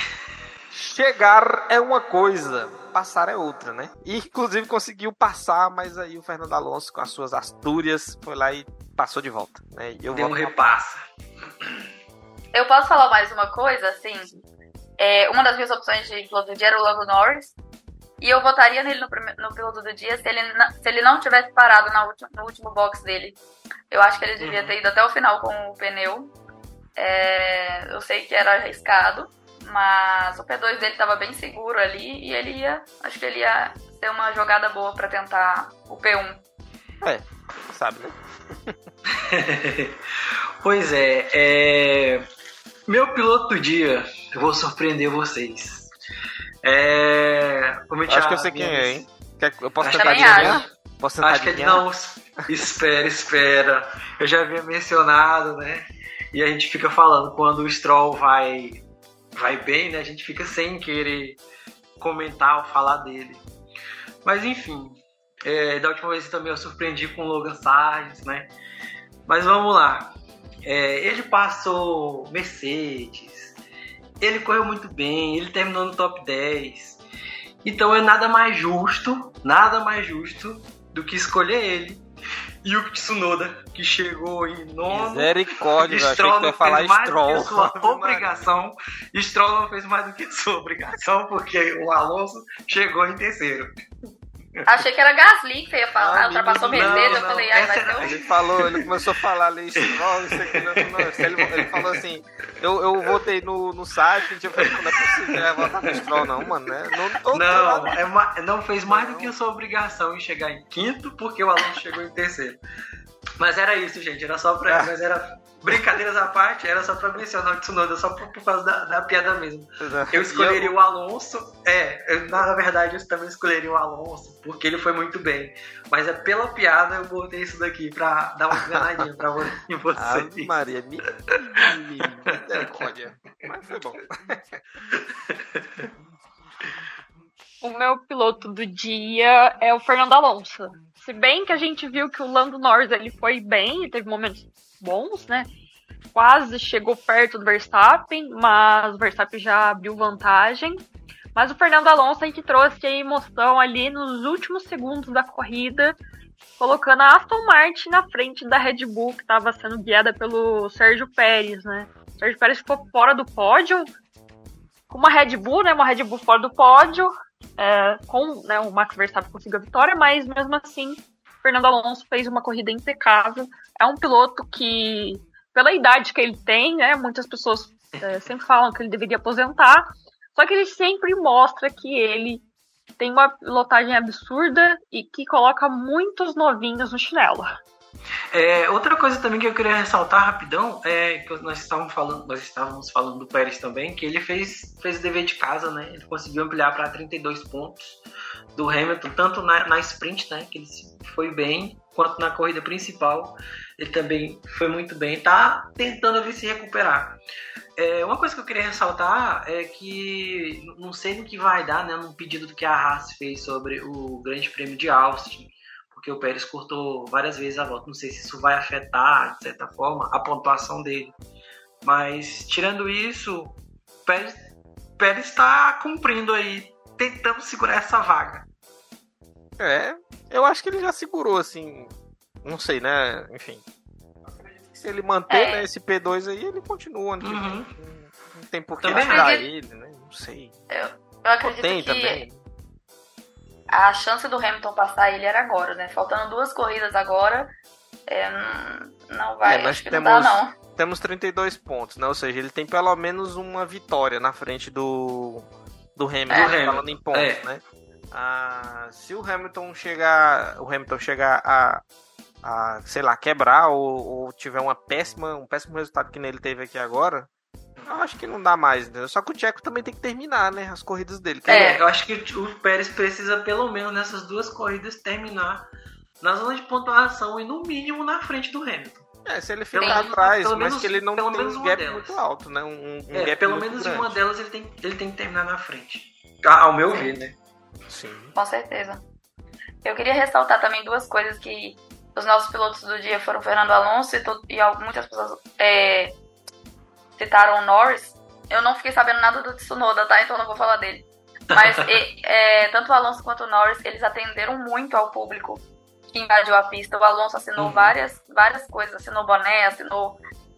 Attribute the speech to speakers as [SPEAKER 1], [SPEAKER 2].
[SPEAKER 1] Chegar é uma coisa, passar é outra, né? E inclusive conseguiu passar, mas aí o Fernando Alonso, com as suas astúrias, foi lá e passou de volta. Né? E
[SPEAKER 2] eu Deu um repassa.
[SPEAKER 3] Eu posso falar mais uma coisa, assim? É, uma das minhas opções de piloto de era o Lando Norris. E eu votaria nele no, no piloto do dia se ele, se ele não tivesse parado na no último box dele. Eu acho que ele devia ter ido até o final com o pneu. É, eu sei que era arriscado, mas o P2 dele estava bem seguro ali e ele ia. Acho que ele ia ser uma jogada boa para tentar o
[SPEAKER 1] P1. É, sabe, né?
[SPEAKER 2] pois é, é, meu piloto do dia, eu vou surpreender vocês. É.
[SPEAKER 1] Acho que eu sei quem é, hein? Eu posso
[SPEAKER 3] tentar adivinhar?
[SPEAKER 2] Posso tentar Acho que ele não. Espera, espera. Eu já havia mencionado, né? E a gente fica falando quando o Stroll vai, vai bem, né? A gente fica sem querer comentar ou falar dele. Mas enfim, é, da última vez também eu surpreendi com o Logan Sargent, né? Mas vamos lá. É, ele passou Mercedes, ele correu muito bem, ele terminou no top 10. Então é nada mais justo, nada mais justo do que escolher ele. E o Tsunoda, que chegou em nono.
[SPEAKER 1] Misericórdia, Stroll não falar
[SPEAKER 2] fez mais Stroll. do que sua obrigação. Stroll não fez mais do que sua obrigação, porque o Alonso chegou em terceiro.
[SPEAKER 3] Achei que era Gasly que você ia falar, ah, ultrapassou Mercedes, eu falei, ai, vai ser um...
[SPEAKER 1] Ele falou, ele começou a falar ali, isso aqui, não, não, ele, ele falou assim, eu, eu votei no, no site, eu falei, não é possível, vai votar no Stroll, não, mano, né?
[SPEAKER 2] Não, não, é, não fez mais do que a sua obrigação em chegar em quinto, porque o aluno chegou em terceiro. Mas era isso, gente, era só pra... Mas era Brincadeiras à parte, era só pra mencionar o Tsunoda, só por, por causa da, da, piada mesmo. Eu escolheria eu... o Alonso, é, eu, na verdade eu também escolheria o Alonso, porque ele foi muito bem. Mas é pela piada eu botei isso daqui pra dar uma enganadinha pra você.
[SPEAKER 1] Ave Maria, me... misericórdia. Mas foi bom.
[SPEAKER 4] O meu piloto do dia é o Fernando Alonso. Se bem que a gente viu que o Lando Norris ele foi bem, teve momentos bons, né? Quase chegou perto do Verstappen, mas o Verstappen já abriu vantagem. Mas o Fernando Alonso aí que trouxe a emoção ali nos últimos segundos da corrida, colocando a Aston Martin na frente da Red Bull, que estava sendo guiada pelo Sérgio Pérez, né? O Sérgio Pérez ficou fora do pódio, com uma Red Bull, né? Uma Red Bull fora do pódio, é, com né, o Max Verstappen conseguiu a vitória, mas mesmo assim Fernando Alonso fez uma corrida impecável. É um piloto que, pela idade que ele tem, né, muitas pessoas é, sempre falam que ele deveria aposentar, só que ele sempre mostra que ele tem uma lotagem absurda e que coloca muitos novinhos no chinelo.
[SPEAKER 2] É, outra coisa também que eu queria ressaltar rapidão é que nós estávamos falando, nós estávamos falando do Pérez também, que ele fez, fez o dever de casa, né? Ele conseguiu ampliar para 32 pontos do Hamilton, tanto na, na sprint, né? Que ele foi bem, quanto na corrida principal. Ele também foi muito bem, tá tentando se recuperar. É, uma coisa que eu queria ressaltar é que não sei no que vai dar, né? Num pedido que a Haas fez sobre o Grande Prêmio de Austin porque o Pérez cortou várias vezes a volta. Não sei se isso vai afetar, de certa forma, a pontuação dele. Mas, tirando isso, o Pérez está cumprindo aí, tentando segurar essa vaga.
[SPEAKER 1] É, eu acho que ele já segurou, assim. Não sei, né? Enfim. Se ele manter é. né, esse P2 aí, ele continua. Né? Uhum. Não tem por que tirar ele, né? Não sei.
[SPEAKER 3] Eu, eu acredito tem, que também a chance do Hamilton passar ele era agora, né? Faltando duas corridas agora, é, não vai, é, nós temos, não dá, não.
[SPEAKER 1] Temos 32 pontos, né? Ou seja, ele tem pelo menos uma vitória na frente do, do Hamilton, é, falando em pontos, é. né? Ah, se o Hamilton chegar, o Hamilton chegar a, a sei lá, quebrar ou, ou tiver uma péssima, um péssimo resultado que ele teve aqui agora, eu acho que não dá mais, entendeu? Só que o Tcheco também tem que terminar, né? As corridas dele.
[SPEAKER 2] É, eu acho que o Pérez precisa, pelo menos nessas duas corridas, terminar na zona de pontuação e no mínimo na frente do Hamilton.
[SPEAKER 1] É, se ele ficar atrás, mas menos, que ele não tem um gap delas. muito alto, né? Um,
[SPEAKER 2] um é, pelo menos grande. uma delas ele tem, ele tem que terminar na frente. Ao meu ver, né?
[SPEAKER 3] Sim. Com certeza. Eu queria ressaltar também duas coisas que os nossos pilotos do dia foram Fernando Alonso e, e muitas pessoas é, citaram o Norris, eu não fiquei sabendo nada do Tsunoda, tá? Então não vou falar dele. Mas e, é, tanto o Alonso quanto o Norris, eles atenderam muito ao público que invadiu a pista. O Alonso assinou uhum. várias, várias coisas, assinou boné, assinou